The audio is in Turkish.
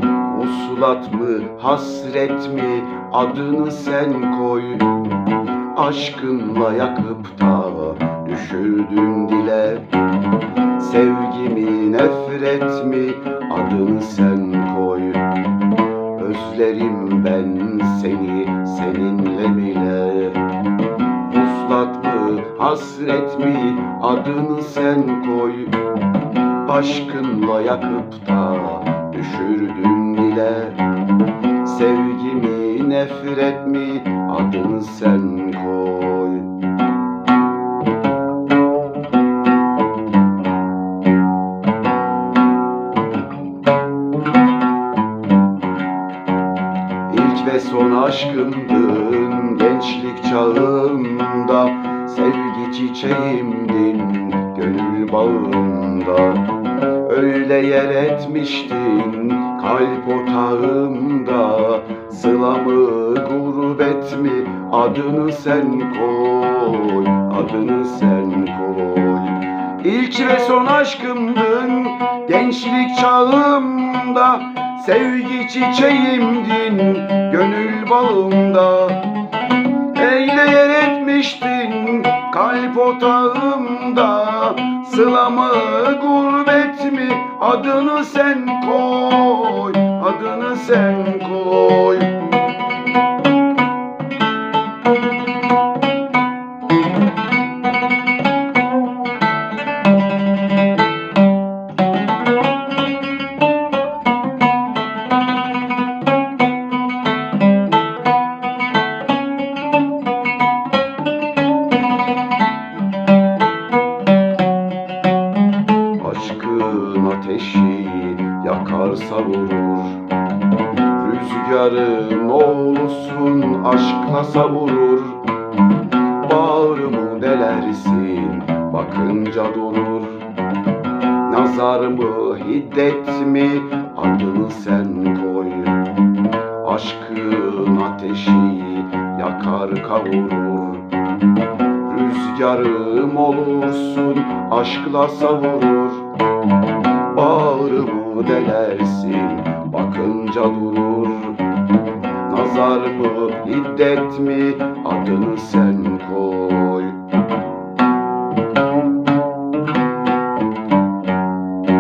hasret mi? Adını sen koy. Aşkınla yakıp da düşürdün dile. Sevgimi nefret mi? Adını sen koy. Özlerim ben seni seninle bile. Uslat mı hasret mi? Adını sen koy. Aşkınla yakıp da düşürdün dile. Sevgimi nefret mi? Adını sen koy. İlk ve son aşkımdın gençlik çağımda. Sevgi çiçeğimdin gönül bağımda Öyle yer etmiştin kalp otağımda Sılamı gurbet mi adını sen koy Adını sen koy. İlk ve son aşkımdın gençlik çağımda. Sevgi çiçeğimdin gönül bağımda. Eyle yer etmiştin otağımda Sılamı gurbet mi? Adını sen koy Adını sen koy Rüzgarın oğlusun aşkla savurur. Bağrımı delersin bakınca durur. Nazar mı hiddet mi adını sen koy. Aşkın ateşi yakar kavurur. Rüzgarım olursun aşkla savurur. Bağrımı delersin bakınca durur mı hiddet mi adını sen koy.